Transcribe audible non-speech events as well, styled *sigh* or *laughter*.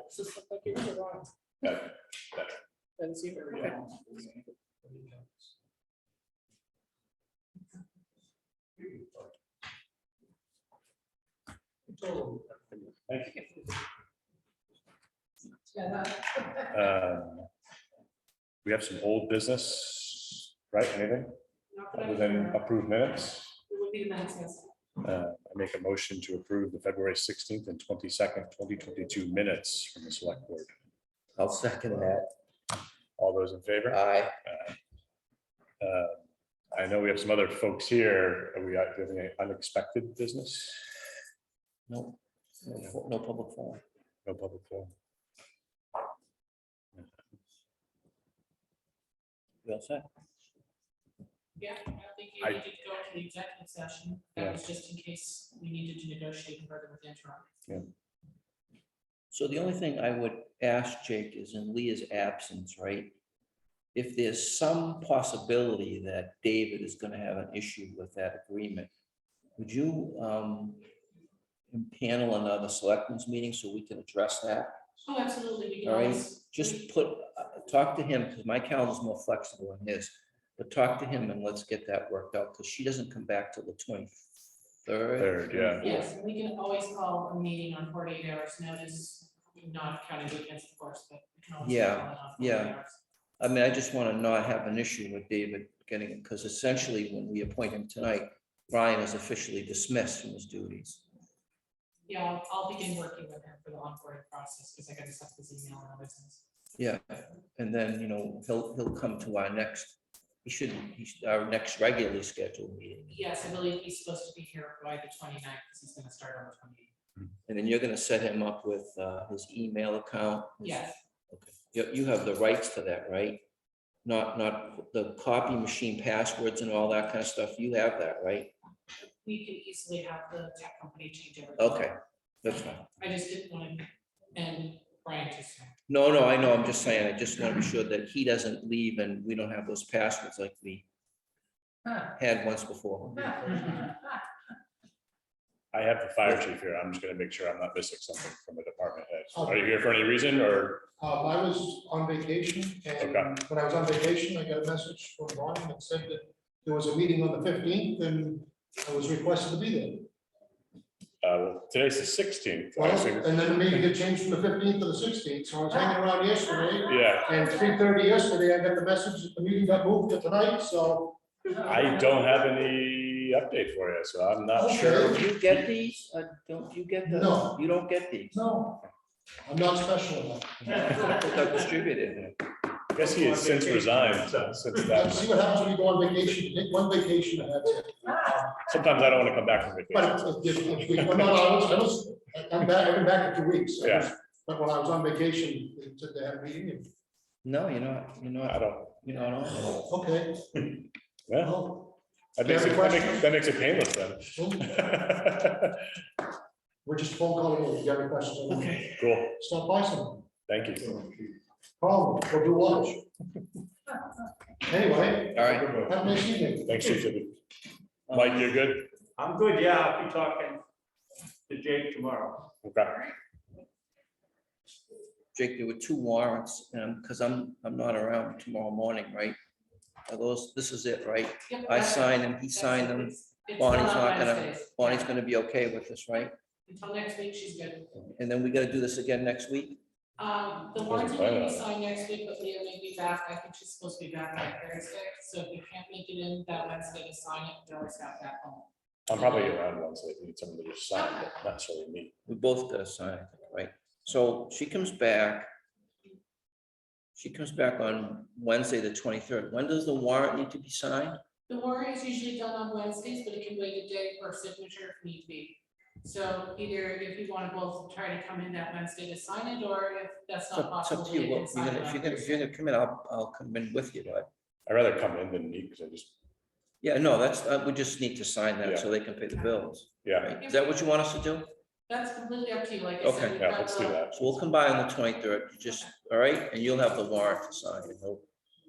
That- that- um, We have some old business, right? Anything other than approved minutes? Uh, I make a motion to approve the February sixteenth and twenty-second, twenty twenty-two minutes from the select board. I'll second that. All those in favor? Aye. Uh, I know we have some other folks here. Are we uh, do we have any unexpected business? No, no fo- no public forum. No public forum. You all set? Yeah, I think you I- need to go to the executive session. Yeah. That was just in case we needed to negotiate further with Enron. So the only thing I would ask Jake is in Leah's absence, right? If there's some possibility that David is gonna have an issue with that agreement, would you um panel another selectmen's meeting so we can address that? Oh, absolutely. We can All right. always- Just put, uh, talk to him, because my calendar's more flexible than his, but talk to him and let's get that worked out, because she doesn't come back till the twenty-third. Third, yeah. Yes, and we can always call a meeting on forty-eight hours notice, not counting weekends, of course, but. we can always Yeah, call it on yeah. 48 hours. I mean, I just want to not have an issue with David getting, because essentially when we appoint him tonight, Brian is officially dismissed from his duties. Yeah, I'll- I'll begin working with him for the onboarding process, because I gotta set this email and other things. Yeah, and then, you know, he'll, he'll come to our next, he should, he should- our next regularly scheduled meeting. Yes, I believe he's supposed to be here by the 29th, because he's gonna start on the twenty-eighth. And then you're going to set him up with uh, his email account. his- Yes, You, you have the rights to that, right? Not, not the copy machine passwords and all that kind of stuff. You have that, right? we can easily have the tech company change everything. Okay, that's fine. I just didn't want to, and Brian just. No, no, I know. I'm just saying, I just want to be sure that he doesn't leave and we don't have those passwords like we *laughs* had once before. I have the fire chief here. I'm just gonna make sure I'm not missing something from the department head. Are you here for any reason or? Um, I was on vacation and Okay. when I was on vacation, I got a message from Ron that said that there was a meeting on the fifteenth and I was requested to be there. Uh, well, today's the sixteenth. Well, And then the meeting had changed from the fifteenth to the sixteenth, so I was hanging around yesterday. Yeah, And three thirty yesterday, I got the message that the meeting got moved to tonight, so. I don't have any update for you, so I'm not sure. Do you get these? Uh, Don't you get the? No. You don't get these? No, I'm not special enough. *laughs* They're distributed. Guess he has since resigned, so- since Now, that. See what happens when you go on vacation, You take one vacation and that's it. Sometimes I don't want to come back from vacation. But if, if we, well, no, no, I was, I was, I'm back, I've been back in two weeks. I was- Yeah. But when I was on vacation, they said they had a meeting, and, No, you're not, you're I not, don't, you're not on. it. okay, yeah, well, that makes it, that makes- that makes it painless then. *laughs* we're just phone calling, you. if you have any questions. Okay. Cool, Stop by some, thank you. call me, or do lunch. Anyway, All right. have a nice evening. Thanks, Chief. Um, Mike, you're good? I'm good, yeah, I'll be talking to Jake tomorrow. Okay. Jake, there were two warrants, and, because I'm, I'm not around tomorrow morning, right? Are those, this is it, right? Yep, I that's- signed them, he that's signed it. them. It's- it's Bonnie's not not gonna, Wednesdays. Bonnie's gonna be okay with this, right? Until next week, she's good. And then we gotta do this again next week? Um, the Doesn't warrants are plan gonna on be it. signed next week, but Leah may be back, I think she's supposed to be back by Thursday, so if you can't make it in that Wednesday to sign it, you always have that home. I'm probably around once, I need someone to just sign, but not necessarily me. We both gotta sign, I think, right? So she comes back. She comes back on Wednesday, the twenty-third. When does the warrant need to be signed? The warrant is usually done on Wednesdays, but it can wait a day for signature if need be. So either if you wanna both try to come in that Wednesday to sign it, or if that's It's not up- it's possible. up to you. Leah can Well, you're sign gonna- it If on you're gonna, if Thursday. you're gonna come in, I'll, I'll come in with you, but, I'd rather come in than meet, because I just, yeah, no, that's, uh, we just need to sign Yeah. that so they can pay the bills, yeah, right? Is that what you want us to do? That's completely up to you, like I Okay, said. we've yeah, got let's do the- that. So we'll come by on the twenty-third, just, all right? And you'll have the warrant to sign. and we'll-